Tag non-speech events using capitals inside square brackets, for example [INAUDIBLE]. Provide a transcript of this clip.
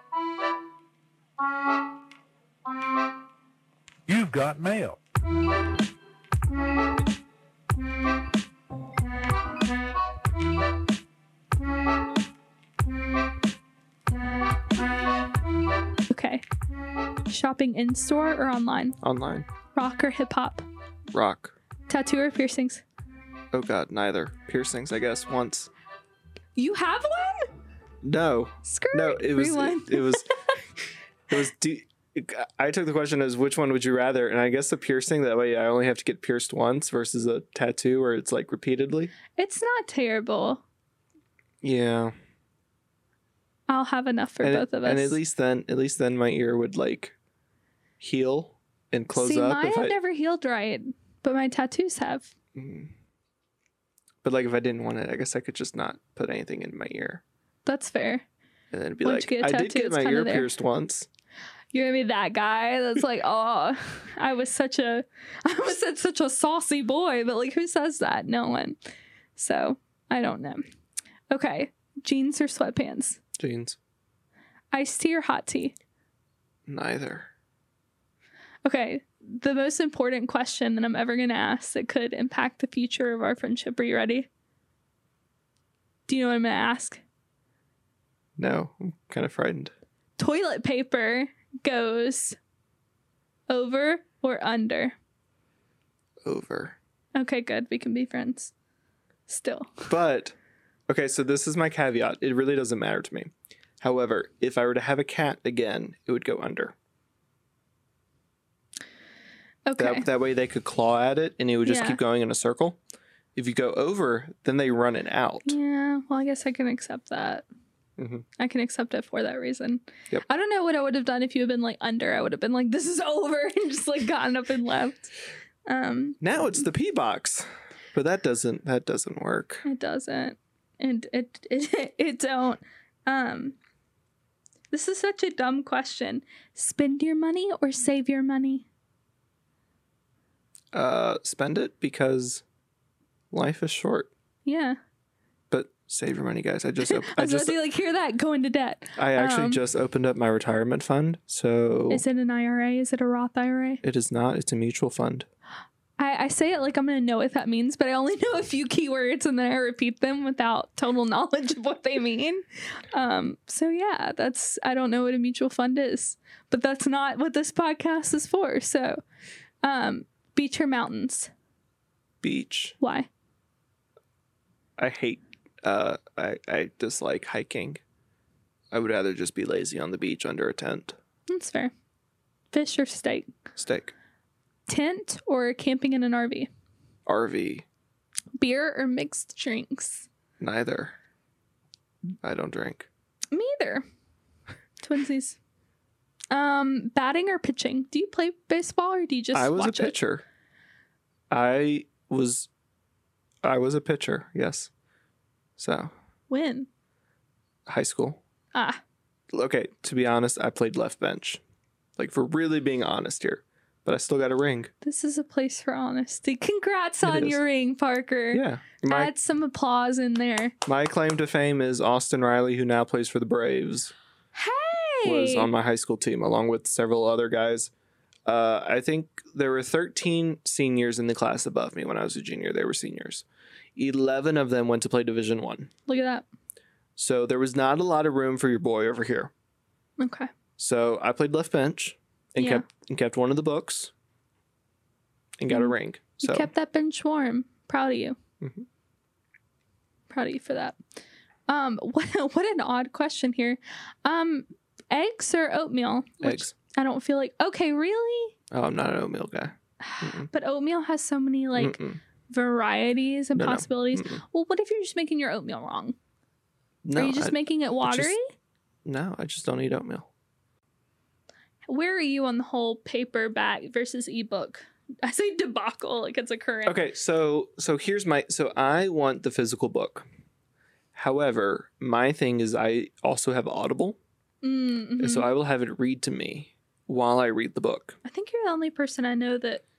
You've got mail. Okay. Shopping in store or online? Online. Rock or hip hop? Rock. Tattoo or piercings? Oh god, neither. Piercings, I guess, once. You have one? No. Skirt. No, it was Rewind. it, it [LAUGHS] was it was do I took the question as which one would you rather, and I guess the piercing that way I only have to get pierced once versus a tattoo where it's like repeatedly. it's not terrible. Yeah, I'll have enough for and, both of us. and at least then, at least then my ear would like heal and close See, up. mine If have I, never healed right, but my tattoos have. Mm. but like if I didn't want it, I guess I could just not put anything in my ear, That's fair. and then be Once like, you get a I did tattoo, get it's my kinda ear there." pierced once. You're gonna be that guy that's like, oh, I was such a, I was such- such a saucy boy, but like, who says that? No one. So I don't know. Okay, jeans or sweatpants? Jeans, Iced tea or hot tea? neither. Okay, the most important question that I'm ever gonna ask that could impact the future of our friendship. Are you ready? Do you know what I'm gonna ask? No, I'm kind of frightened. toilet paper goes over or under. Over. Okay, good. We can be friends. Still. But okay, so this is my caveat. It really doesn't matter to me. However, if I were to have a cat again, it would go under. Okay. That, that way they could claw at it and it would just Yeah. keep going in a circle. If you go over, then they run it out. yeah, well, I guess I can accept that. Mhm. I can accept it for that reason. Yep. I don't know what I would have done if you had been like under. I would have been like, this is [LAUGHS] over, and just like gotten up and left. Um, Now it's the pee box. But that doesn't that doesn't work. It doesn't. And it it, [LAUGHS] it don't. Um This is such a dumb question. Spend your money or save your money? Uh spend it because life is short. Yeah. But save your money, guys. [LAUGHS] I just op- I I was about just to be like, hear that, go into debt. I actually um, just opened up my retirement fund. So Is it an IRA? Is it a Roth IRA? it is not it's a mutual fund. I, I say it like I'm gonna know what that means, but I only [LAUGHS] know a few keywords and then I repeat them without total [LAUGHS] knowledge of what they mean. Um, so yeah, that's I don't know what a mutual fund is, but that's not what this podcast is for. So, um, beach or mountains? Beach. Why? I hate uh I, I dislike hiking. I would rather just be lazy on the beach under a tent. That's fair. Fish or steak? Steak. Tent or camping in an RV? RV. Beer or mixed drinks? Neither. I don't drink. Me either. Twinsies. Um, batting or pitching? Do you play baseball or do you just I was a watch it? pitcher. I was I was a pitcher, yes. So When? high school. Ah, Okay, to be honest, I played left bench. Like for really being honest here. But I still got a ring. this is a place for honesty. Congrats It on is. your ring, Parker. Yeah. My Add some applause in there. my claim to fame is Austin Riley, who now plays for the Braves. Hey. was on my high school team along with several other guys. Uh, I think there were 13 seniors in the class above me when I was a junior. They were seniors. 11 of them went to play Division 1. Look at that. So there was not a lot of room for your boy over here. Okay. So I played left bench and Yeah. kept and kept one of the books and got a Mm. ring. You So kept that bench warm. Proud of you. Mhm. Proud of you for that. Um, [LAUGHS] what what an odd question here. Um, eggs or oatmeal? Which eggs. I don't feel like. Okay, really? Oh, I'm not an oatmeal guy. Mm-mm. But oatmeal has so many [SIGHS] like Mm-mm. varieties and No, no. possibilities. Mm-mm. Well, what if you're just making your oatmeal wrong? no, Are you just I, making it watery? no, I just don't eat oatmeal. Where are you on the whole paperback versus ebook? [LAUGHS] I say debacle like it's a current. Okay, so so here's my so I want the physical book. However, my thing is I also have Audible, Mm-hmm. so I will have it read to me while I read the book. I think you're the only person I know that